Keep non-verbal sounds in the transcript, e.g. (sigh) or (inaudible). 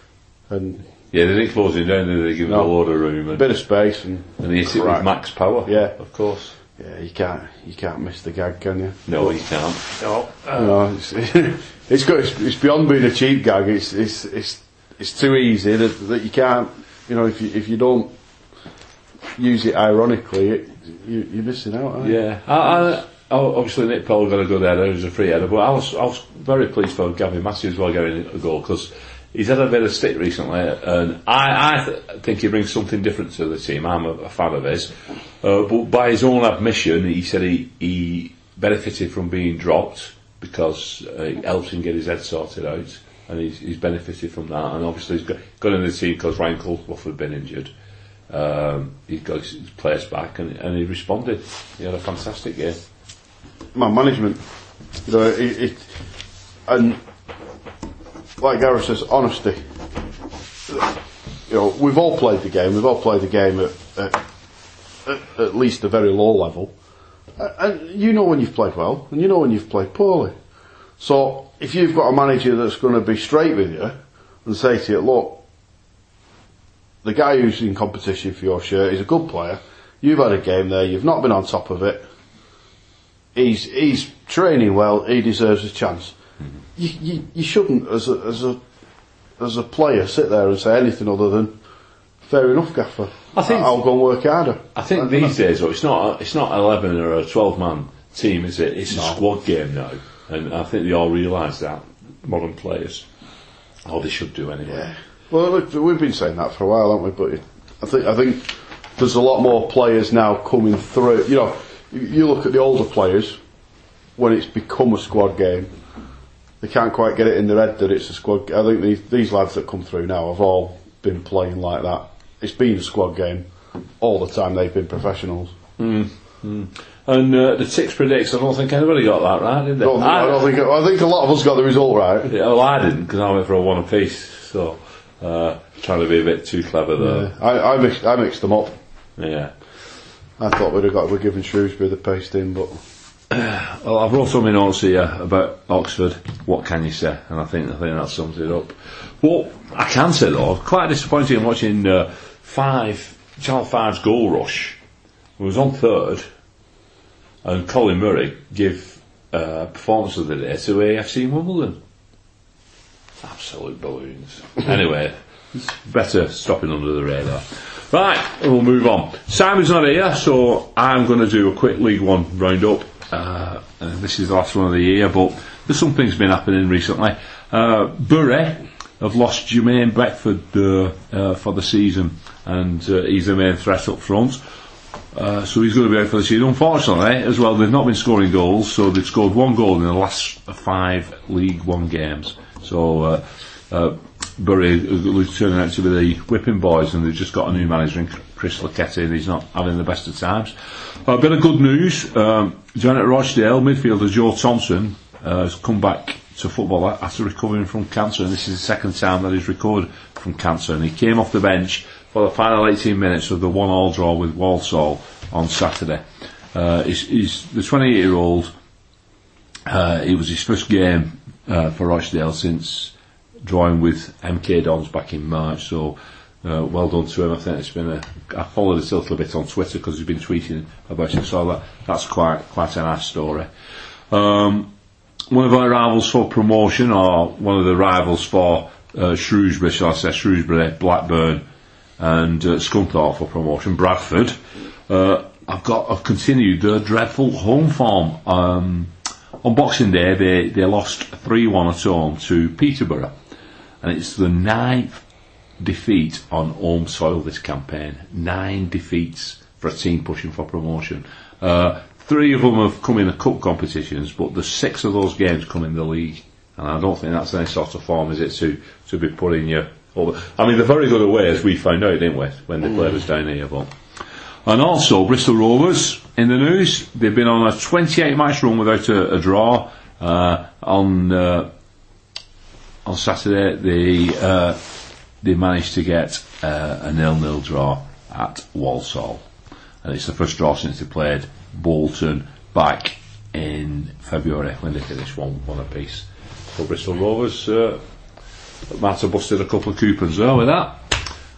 and Yeah, they didn't close him down, did they? They give him No. a load of room a bit of space and and he hit it with max power. Yeah. Of course. Yeah, you can't you can't miss the gag, can you? No, you can't. No, uh, You know, it's, (laughs) it's got it's, it's beyond being a cheap gag. It's it's it's it's too easy that, that you can't. You know, if you if you don't use it ironically, it, you, you're missing out. Aren't you? Yeah, I, I, oh, obviously Nick Powell got a good header, he was a free header, but I was, I was very pleased for Gavin Massey while getting a goal because he's had a bit of stick recently, and I, I th- think he brings something different to the team. I'm a, a fan of his, uh, but by his own admission, he said he, he benefited from being dropped because uh, it helped him get his head sorted out. And he's, he's benefited from that, and obviously he's got, got in the team because Ryan Colclough had been injured. Um, he got his players back and, and he responded. He had a fantastic game. Man management. You know, it, it and like Gareth says, honesty. You know, we've all played the game. We've all played the game at at, at, at least a very low level, and you know when you've played well, and you know when you've played poorly. So if you've got a manager that's going to be straight with you and say to you, look, the guy who's in competition for your shirt is a good player. You've had a game there. You've not been on top of it. He's he's training well. He deserves a chance. You, you you shouldn't as a as a as a player sit there and say anything other than fair enough, Gaffer. I think- I'll go and work harder. I think these days, though, it's not a, it's not eleven or a twelve man team, is it? It's a squad game now, and I think they all realise that modern players, or they should do anyway. Yeah. Well, look, we've been saying that for a while, haven't we? But I think I think there's a lot more players now coming through. You know, you- look at the older players when it's become a squad game. they can't quite get it in their head that it's a squad. I think these, these lads that come through now have all been playing like that. It's been a squad game all the time. They've been professionals. And uh, the Tix predicts, I don't think anybody got that right, did they? I don't, think, I, don't think. I think a lot of us got the result right. Yeah, well, I didn't because I went for a one apiece. So uh, trying to be a bit too clever there. I, I mixed. I mixed them up. Yeah. I thought we'd have got. We're giving Shrewsbury the paste in, but (clears throat) Well, I've wrote some notes here about Oxford. What can you say? And I think I think that sums it up. What I can say though, quite disappointed in watching uh, five Channel Five's goal rush. It was on third, and Colin Murray gave uh, performance of the day to AFC Wimbledon. Absolute balloons. anyway, (laughs) better stopping under the radar. Right, we'll move on. Simon's not here, so I'm going to do a quick League One roundup. Uh, and this is the last one of the year, but there's some things been happening recently. Uh, Bury have lost Jermaine Beckford uh, uh, for the season, and uh, he's the main threat up front. Uh, so he's going to be out for the season. Unfortunately, as well, they've not been scoring goals, so they've scored one goal in the last five League One games. So uh, uh, Bury is turning out to be the whipping boys, and they've just got a new manager in Chris Lucketti, and he's not having the best of times. A bit of good news: um, Janet Rochdale, midfielder Joe Thompson, uh, has come back to football after recovering from cancer, and this is the second time that he's recovered from cancer. And he came off the bench for the final 18 minutes of the one-all draw with Walsall on Saturday. Uh, he's, he's the 28-year-old. Uh, it was his first game uh, for Rochdale since drawing with MK Dons back in March. So uh, well done to him. I think it's been a. I followed it a little bit on Twitter because he's been tweeting about it. So that that's quite quite a nice story. Um, one of our rivals for promotion, or one of the rivals for uh, Shrewsbury, shall I say, Shrewsbury, Blackburn, and uh, Scunthorpe for promotion, Bradford. Uh, I've got, I've continued their dreadful home form. Um, on Boxing Day, they, they lost 3 1 at home to Peterborough, and it's the ninth defeat on home soil this campaign. Nine defeats for a team pushing for promotion. Uh, three of them have come in the cup competitions, but the six of those games come in the league. And I don't think that's any sort of form, is it, to, to be putting you over. I mean, they're very good away, as we found out, didn't we, when they played down here. But. And also, Bristol Rovers in the news. They've been on a 28 match run without a, a draw. Uh, on uh, on Saturday, they uh, they managed to get uh, a nil-nil draw at Walsall, and it's the first draw since they played Bolton back in February when they finished one one apiece. So Bristol Rovers uh, might have busted a couple of coupons there with that.